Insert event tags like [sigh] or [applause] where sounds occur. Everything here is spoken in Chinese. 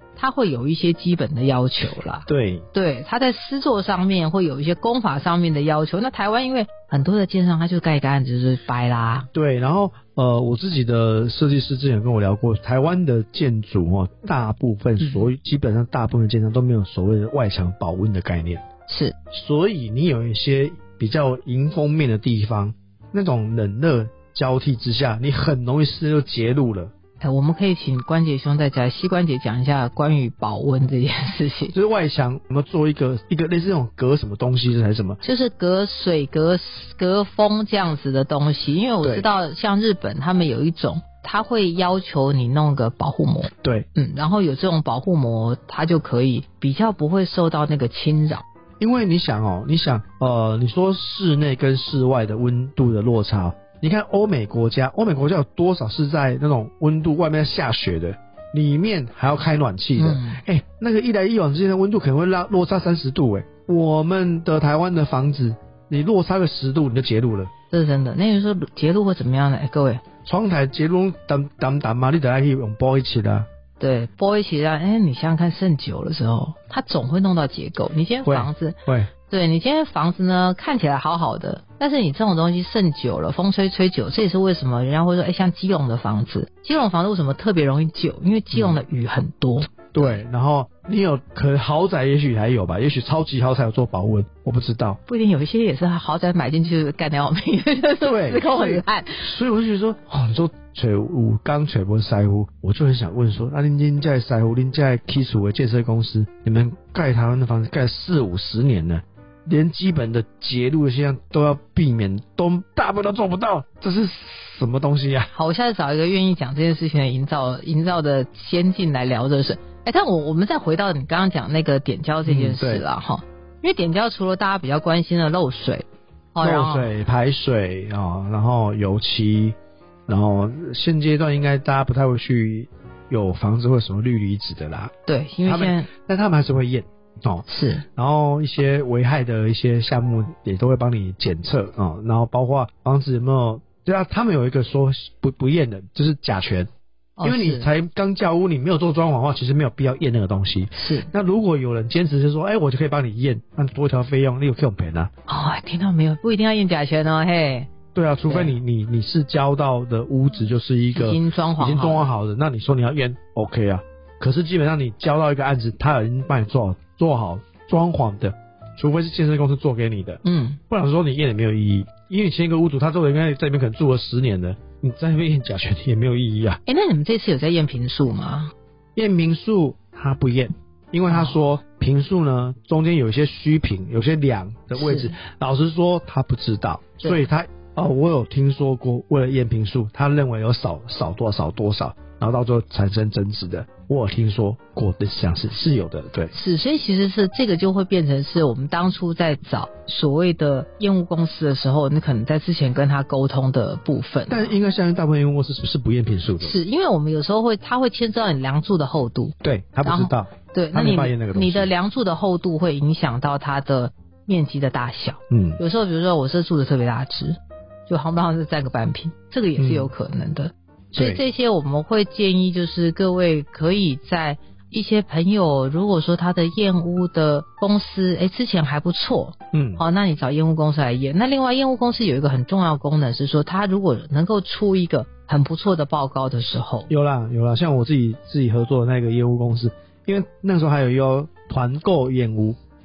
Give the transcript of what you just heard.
它会有一些基本的要求啦。对，对，它在施作上面会有一些工法上面的要求。那台湾因为很多的建商，他就盖一个案子就是掰啦。对，然后呃，我自己的设计师之前跟我聊过，台湾的建筑哦，大部分所、基本上大部分建商都没有所谓的外墙保温的概念，是，所以你有一些比较迎风面的地方，那种冷热交替之下，你很容易湿就结露了。哎，我们可以请关节兄再讲，膝关节讲一下关于保温这件事情， [laughs] 就是外墙我们做一个一个类似那种隔什么东西还是什么，就是隔水、隔隔风这样子的东西。因为我对知道像日本他们有一种，他会要求你弄个保护膜，对，嗯，然后有这种保护膜，它就可以比较不会受到那个侵扰。因为你想哦，你想呃，你说室内跟室外的温度的落差哦，你看欧美国家，欧美国家有多少是在那种温度外面下雪的，里面还要开暖气的？嗯哎、那个一来一往之间的温度可能会拉落差三十度、哎，我们的台湾的房子，你落差个十度你就结露了，这是真的。那你说结露或怎么样呢？哎，各位，窗台结露挡挡挡嘛，你得要去用包一起啦。对，波一起让，哎，你想想看，剩久的时候，它总会弄到结构。你今天会房子，喂，对你今天房子呢，看起来好好的，但是你这种东西剩久了，风吹吹久，这也是为什么人家会说，哎，像基隆的房子，基隆房子为什么特别容易久？因为基隆的雨很多。嗯对，然后你有可能豪宅也许还有吧，也许超级豪宅有做保温，我不知道。不一定有一些也是豪宅买进去干得要命，就是对施工很烂。所以我就觉得说，哦，你说吹五钢吹不塞乎，我就很想问说，那您您在塞乎，您在 K 属的建设公司，你们盖台湾的房子盖四五十年了，连基本的结露的现象都要避免，都大部分都做不到，这是什么东西呀、啊好，我下次找一个愿意讲这件事情的营造营造的先进来聊这个事。哎，但我我们再回到你刚刚讲那个点胶这嗯件事啦，哈、因为点胶除了大家比较关心的漏水，哦，然漏后水、排水啊、哦然后油漆，然后现阶段应该大家不太会去有房子会有什么氯离子的啦，对，因为他现们在但他们还是会验哦。是然后一些危害的一些项目也都会帮你检测啊、嗯然后包括防止有没有，对啊，他们有一个说不不验的，就是甲醛，哦因为你是才刚叫屋，你没有做装潢的话，其实没有必要验那个东西。是那如果有人坚持就说，哎、我就可以帮你验，那多一条费用，你有这种赔呢？哦，听到没有？不一定要验甲醛哦，嘿，对啊，除非你你你是交到的屋子就是一已个经装潢已经装好潢了好的，那你说你要验 OK 啊？可是基本上你交到一个案子，他已经帮你做好做好装潢的，除非是建设公司做给你的，嗯，不然说你验也没有意义，因为你前一个屋主他做的应该在里面可能住了十年了，你在那边验甲醛也没有意义啊。哎，那你们这次有在验平数吗？验民宿他不验，因为他说平数呢中间有一些虚平，有些两的位置是，老实说他不知道，对所以他哦，我有听说过，为了验平数，他认为有少少多少多少，然后到最后产生争执的，我有听说过的想是是有的，对。是，所以其实是这个就会变成是我们当初在找所谓的验屋公司的时候，你可能在之前跟他沟通的部分啊、但应该相信大部分用户是是不验平数的，是因为我们有时候会，它会牵涉到你梁柱的厚度，对他不然后知道，对，它你没发现那个东西你的梁柱的厚度会影响到它的面积的大小。嗯，有时候，比如说我这柱子特别大只，就夯不啷是占个半平，这个也是有可能嗯的。所以对这些我们会建议，就是各位可以在一些朋友，如果说他的验屋的公司，哎，之前还不错，哦嗯，好，那你找验屋公司来验。那另外，验屋公司有一个很重要的功能是说，它如果能够出一个很不错的报告的时候，有啦有啦，像我自己自己合作的那个业务公司，因为那时候还有要团购燕屋，